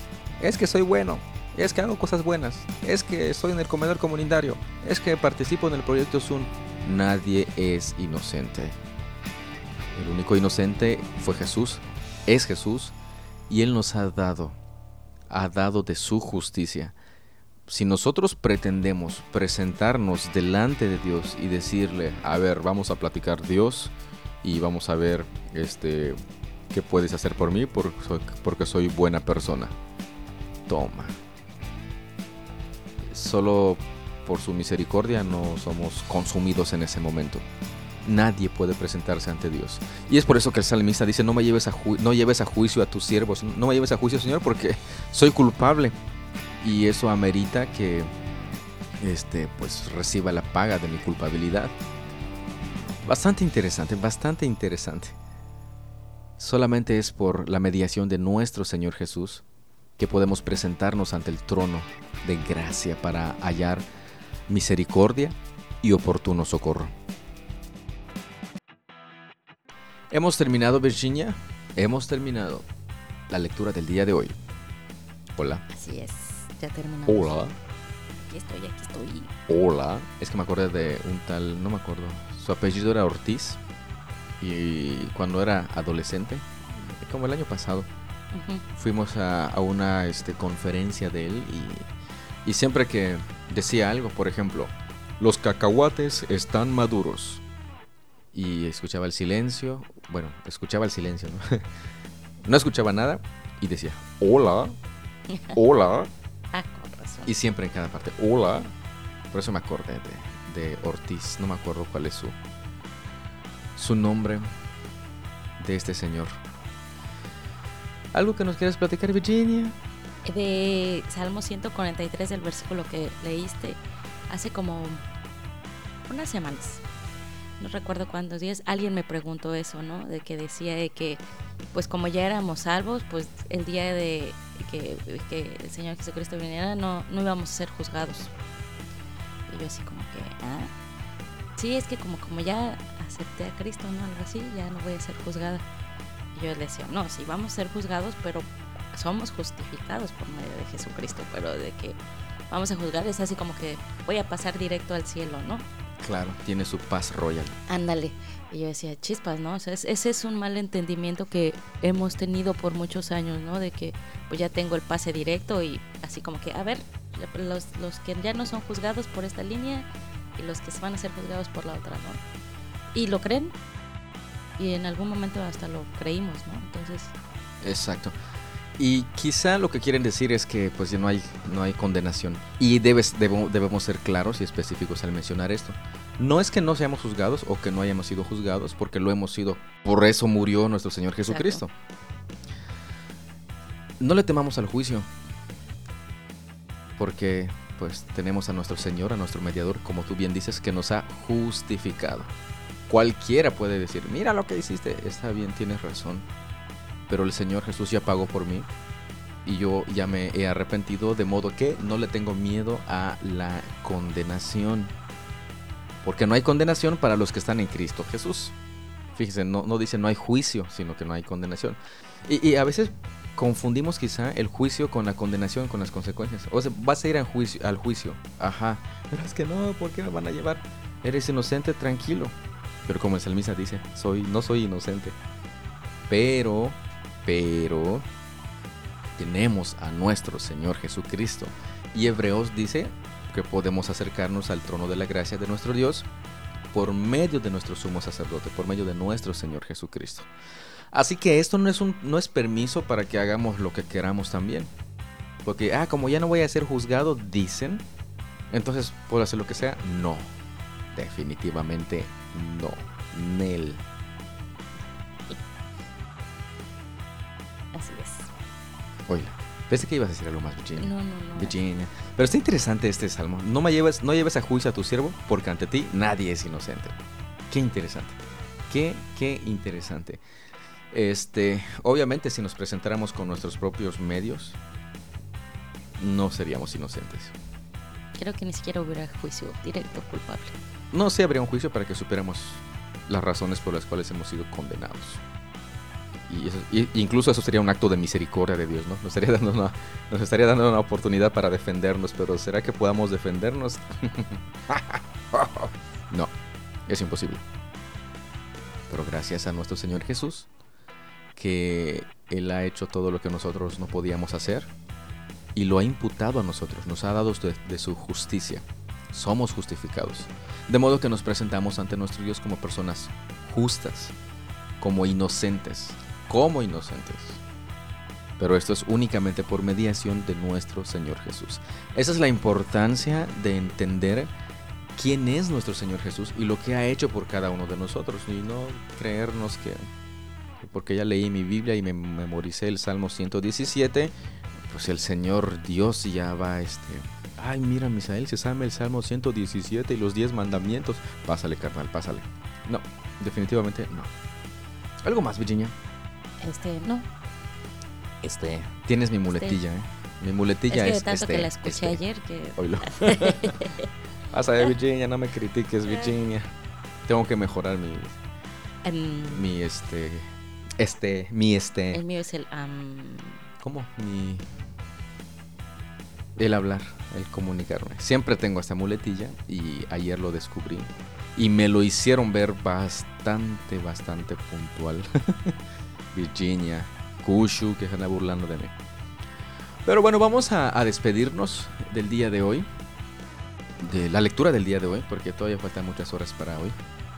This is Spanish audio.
Es que soy bueno, es que hago cosas buenas, es que estoy en el comedor comunitario, es que participo en el proyecto Zoom. Nadie es inocente. El único inocente fue Jesús, es Jesús, y Él nos ha dado, ha dado de su justicia. Si nosotros pretendemos presentarnos delante de Dios y decirle, a ver, vamos a platicar Dios y vamos a ver este, qué puedes hacer por mí porque soy buena persona. Toma. Solo por su misericordia no somos consumidos en ese momento nadie puede presentarse ante Dios. Y es por eso que el salmista dice, no me lleves a, no lleves a juicio a tus siervos, no me lleves a juicio, Señor, porque soy culpable. Y eso amerita que este, pues, reciba la paga de mi culpabilidad. Bastante interesante, bastante interesante. Solamente es por la mediación de nuestro Señor Jesús que podemos presentarnos ante el trono de gracia para hallar misericordia y oportuno socorro. Hemos terminado, Virginia. Hemos terminado la lectura del día de hoy. Hola. Así es, ya terminamos. Hola. Aquí estoy, aquí estoy. Hola. Es que me acordé de un tal, no me acuerdo. Su apellido era Ortiz. Y cuando era adolescente, como el año pasado, fuimos a, una este, conferencia de él y, y siempre que decía algo, por ejemplo, los cacahuates están maduros y escuchaba el silencio. Bueno, escuchaba el silencio, ¿no? no escuchaba nada y decía, hola, hola. Y siempre en cada parte, hola. Por eso me acordé de, de Ortiz. No me acuerdo cuál es su, su nombre de este señor. ¿Algo que nos quieras platicar, Virginia? De Salmo 143, del versículo que leíste hace como unas semanas no recuerdo cuántos días, alguien me preguntó eso, ¿no? De que decía de que, pues como ya éramos salvos, pues el día de que, el Señor Jesucristo viniera, no, no íbamos a ser juzgados. Y yo así como que, ah, sí, es que como, como ya acepté a Cristo, ¿no? Algo así, ya no voy a ser juzgada. Y yo le decía, no, sí vamos a ser juzgados, pero somos justificados por medio de Jesucristo, pero de que vamos a juzgar es así como que voy a pasar directo al cielo, ¿no? Claro, tiene su paz royal. Ándale. Y yo decía, chispas, ¿no? O sea, ese es un mal entendimiento que hemos tenido por muchos años, ¿no? De que pues ya tengo el pase directo y así como que, a ver, los, los que ya no son juzgados por esta línea y los que se van a ser juzgados por la otra, ¿no? Y lo creen y en algún momento hasta lo creímos, ¿no? Entonces... Exacto. Y quizá lo que quieren decir es que pues ya no hay, no hay condenación. Y debes, debemos ser claros y específicos al mencionar esto. No es que no seamos juzgados o que no hayamos sido juzgados, porque lo hemos sido. Por eso murió nuestro Señor Jesucristo. No le temamos al juicio, porque pues tenemos a nuestro Señor, a nuestro mediador, como tú bien dices, que nos ha justificado. Cualquiera puede decir, mira lo que hiciste, está bien, tienes razón pero el Señor Jesús ya pagó por mí y yo ya me he arrepentido, de modo que no le tengo miedo a la condenación. Porque no hay condenación para los que están en Cristo Jesús. Fíjense, no, no dice no hay juicio, sino que no hay condenación. Y, a veces confundimos quizá el juicio con la condenación, con las consecuencias. O sea, vas a ir al juicio, al juicio. Ajá. Pero es que no, ¿por qué me van a llevar? Eres inocente, tranquilo. Pero como el salmista dice, soy, no soy inocente. Pero pero tenemos a nuestro Señor Jesucristo. Y Hebreos dice que podemos acercarnos al trono de la gracia de nuestro Dios por medio de nuestro sumo sacerdote, por medio de nuestro Señor Jesucristo. Así que esto no es, no es permiso para que hagamos lo que queramos también. Porque, ah, como ya no voy a ser juzgado, dicen, entonces puedo hacer lo que sea. No, definitivamente no. Nel. Oiga, pensé que ibas a decir algo más, Virginia. No, no, no. Virginia. Pero está interesante este salmo. No me lleves, no lleves a juicio a tu siervo, porque ante ti nadie es inocente. Qué interesante. Qué, qué interesante. Este, obviamente, si nos presentáramos con nuestros propios medios, no seríamos inocentes. Creo que ni siquiera hubiera juicio directo culpable. No, sí habría un juicio para que supiéramos las razones por las cuales hemos sido condenados. Y, incluso eso sería un acto de misericordia de Dios, ¿no? Nos estaría, dando una, nos estaría dando una oportunidad para defendernos, pero ¿será que podamos defendernos? no, es imposible. Pero gracias a nuestro Señor Jesús, que Él ha hecho todo lo que nosotros no podíamos hacer y lo ha imputado a nosotros, nos ha dado de, su justicia. Somos justificados. De modo que nos presentamos ante nuestro Dios como personas justas, como inocentes, como inocentes. Pero esto es únicamente por mediación de nuestro Señor Jesús. Esa es la importancia de entender quién es nuestro Señor Jesús y lo que ha hecho por cada uno de nosotros y no creernos que porque ya leí mi Biblia y me memoricé el Salmo 117, pues el Señor Dios ya va este, ay, mira, Misael, se sabe el Salmo 117 y los 10 mandamientos. Pásale, carnal, pásale. No, definitivamente no. ¿Algo más, Virginia? Este, no. Este. Tienes mi muletilla, ¿eh? Mi muletilla es. que tanto este, que la escuché este. ayer que. Oílo. Pasa, Virginia, no me critiques, Virginia. Tengo que mejorar mi. Mi este. Este. Mi este. El mío es el. ¿Cómo? Mi. El hablar, el comunicarme. Siempre tengo esta muletilla y ayer lo descubrí. Y me lo hicieron ver bastante, bastante puntual. Virginia, Kushu, que se anda burlando de mí. Pero bueno, vamos a, despedirnos del día de hoy. De la lectura del día de hoy, porque todavía faltan muchas horas para hoy.